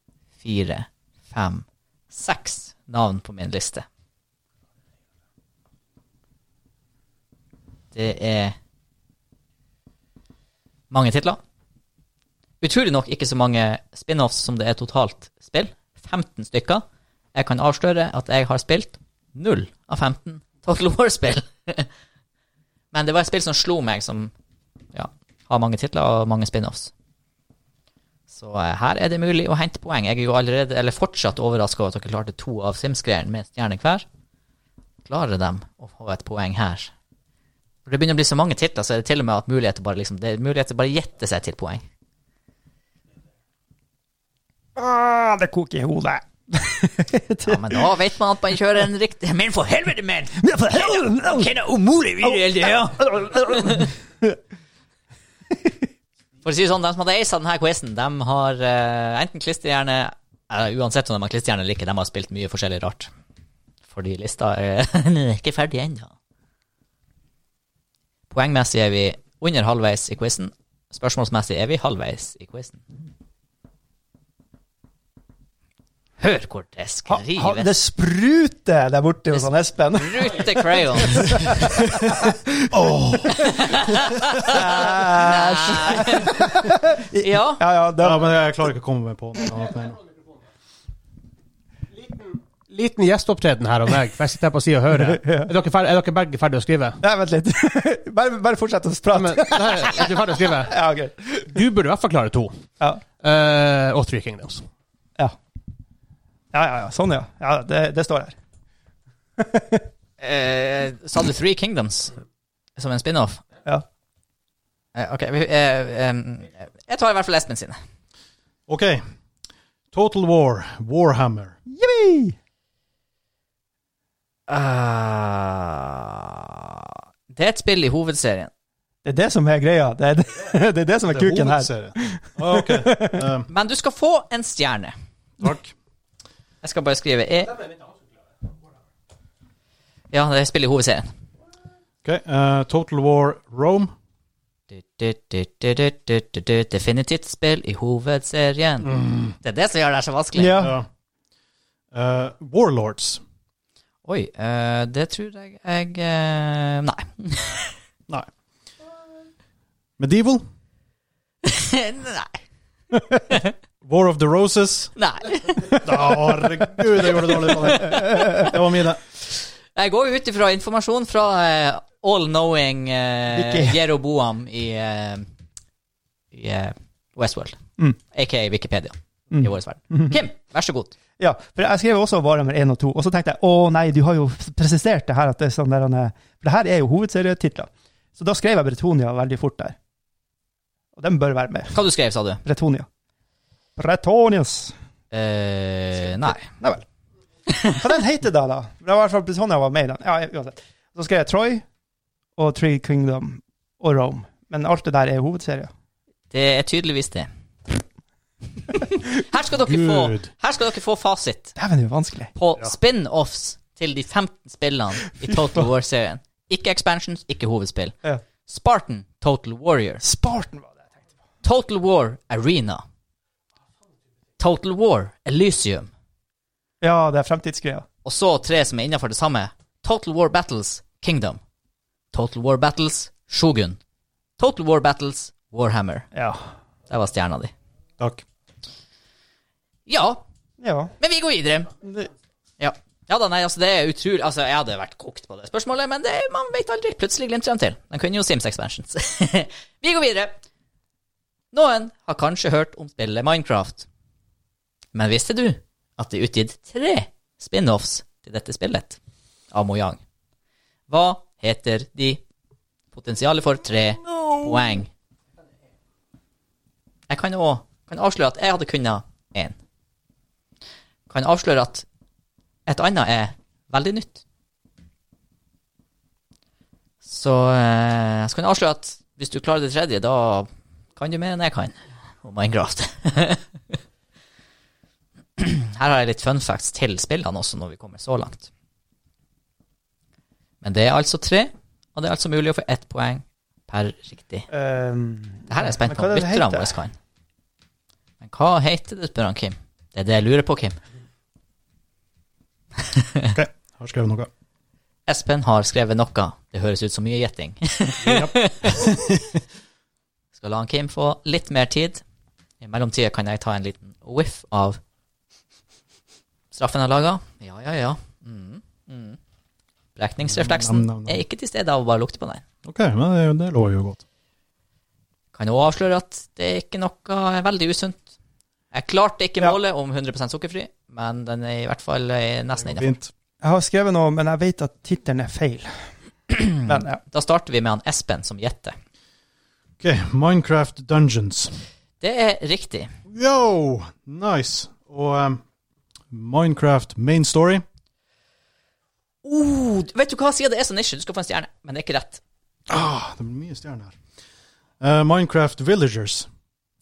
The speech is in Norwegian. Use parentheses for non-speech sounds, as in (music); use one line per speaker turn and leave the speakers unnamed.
fire, fem, seks navn på min liste. Det er mange titler. Utrolig nok ikke så mange spin-offs som det er totalt spill. 15 stykker. Jeg kan avsløre at jeg har spilt 0 av 15 Total War-spill. (laughs) Men det var et spill som slo meg, som ja, har mange titler og mange spin-offs. Så eh, her er det mulig å hente poeng. Jeg er jo allerede, eller fortsatt overraska over at dere klarte to av Sims-greiene med en stjerne hver. Klarer de å få et poeng her? For det begynner å bli så mange titler, så er det til og med at muligheter bare liksom, det er muligheter til å bare gjette seg til poeng.
Ah, det koker i hodet.
Ja, men da vet man at man kjører en riktig Men for helvete, men! Hvem er umulig videre hele tida? For å si det sånn, de som hadde acet denne quizen, de har eh, enten klisterhjerne eh, Uansett om de har klisterhjerne eller ikke, de har spilt mye forskjellig rart. Fordi lista er (laughs) ikke ferdig ennå. Poengmessig er vi under halvveis i quizen. Spørsmålsmessig er vi halvveis i quizen. Hør hvor det
Ha, ha,
skrives!
det spruter der borte hos han Espen.
Rute crayons. ja.
Ja, ja, det,
Ja, men jeg klarer ikke å komme meg på noe annet med en gang.
Liten gjesteopptreden her av meg, for jeg sitter her på sida og hører. Er dere, ferdig, er dere begge ferdige å skrive?
Nei, vent litt. (laughs) Bare, bare fortsett å
Ja,
prate.
men, nei, er du ferdig å skrive?
Ja, ok.
Du burde i hvert fall klare to.
Ja.
Eh, og Three Kingdoms.
Ja. ja, ja, ja. Sånn, ja. ja det, det står her.
(laughs) Eh, sa du Three Kingdoms som en spin-off?
Ja.
Eh, ok, vi, eh, em, jeg tar i hvert fall Espen sine.
OK. Total War, Warhammer.
Ah, det er et spill i hovedserien.
Det er det som er greia. Det er det, (laughs) det, er det som er
Det er
kuken her.
hovedserien. Ah, OK. Eh,
Men du skal få en stjerne.
takk.
Jeg skal bare skrive E. Ja, det er et spill i hovedserien.
OK. eh, Total War, Rome.
Du, du, du, du, du, du, du, du, Definitivt spill i hovedserien. Det er det som gjør det her så vanskelig.
Ja.
Ja. Eh, Warlords.
Oi, eh, det tror jeg jeg eh, Nei.
Nei. Medieval.
(laughs) nei.
War of the (laughs) Roses.
Nei.
Herregud, jeg gjorde det dårlig på det. Det var mine.
Jeg går jo ut ifra informasjon fra eh, all-knowing eh,
Wiki.
Jeroboam i, eh, i eh, Westworld,
Mm. Mm-hmm.
aka Wikipedia, i vår verden. Kim, vær så god.
Ja, for jeg skrev også Warhammer 1 og 2, og så tenkte jeg å nei, du har jo presisert det her at det er sånn der, han er- For det her er jo hovedserietitler. Så da skrev jeg Bretonia veldig fort der. Og den bør være med.
Hva du skrev, sa du?
Bretonia. Bretonius.
Eh, nei.
Nei vel. Hva den heter da, da? Det var i hvert fall Bretonia var med i den. Ja, uansett. Så skrev jeg Troy og Three Kingdom og Rome. Men alt det der er hovedserier.
Det er tydeligvis det. her, skal dere få,
Gud.
her skal dere få fasit
Dæven, det er jo vanskelig.
på spin-offs til de 15 spillene i Total War-serien. Ikke expansions, ikke hovedspill.
Ja.
Spartan Total Warrior.
Spartan var det jeg tenkte på.
Total War Arena. Total War Elysium.
Ja, det er fremtidsgreia.
Og så tre som er innenfor det samme. Total War Battles Kingdom. Total War Battles Shogun. Total War Battles Warhammer.
Ja.
Der var stjerna di.
Takk.
Ja,
Ja.
men vi går videre. Ja. Ja da, nei, altså det er utrolig Altså, jeg hadde vært kokt på det spørsmålet, men det, man vet aldri. Plutselig glimter de til. De kunne jo Sims Expansions. (laughs) vi går videre. Noen har kanskje hørt om spillet Minecraft. Men visste du at det er utgitt tre spin-offs til dette spillet av Mojang? Hva heter de? Potensialet for tre poeng. Jeg kan òg kan avsløre at jeg hadde kunnet én. Kan avsløre at et annet er veldig nytt. Så eh, jeg skal avsløre at hvis du klarer det tredje, da kan du mer enn jeg kan om Minecraft. (clears throat) Her har jeg litt fun facts til spillene også, når vi kommer så langt. Men det er altså tre, og det er altså mulig å få ett poeng per riktig.
Um,
Det her er jeg spent
Men
på
hva
om
er det det
lytterne
heter?
våre kan. Men hva heter det, spør han Kim. Det er det jeg lurer på, Kim.
OK, har skrevet noe.
Espen har skrevet noe. Det høres ut som mye gjetting. (laughs) Skal la han Kim få litt mer tid. I mellomtida kan jeg ta en liten whiff av straffen jeg laga. Ja, ja, ja. Mm, mm. Brekningsrefleksen
Nam, nam, nam.
er ikke til stede av å bare lukte på den.
OK, men det, det lover jo godt.
Kan òg avsløre at det er ikke noe veldig usunt. Jeg klarte ikke
Ja.
målet om 100 sukkerfri, men den er i hvert fall eh, nesten inne.
Fint.
jeg har skrevet noe, men jeg vet at tittelen er feil. Men ja.
Da starter vi med han Espen som gjetter.
OK, Minecraft Dungeons.
Det er riktig.
Yo! Nice. Og um, Minecraft main story.
Oh, vet du hva, siden det er sånn issue, du skal få en stjerne, men det er ikke rett.
Ah, det blir mye stjerner her. Eh, Minecraft Villagers.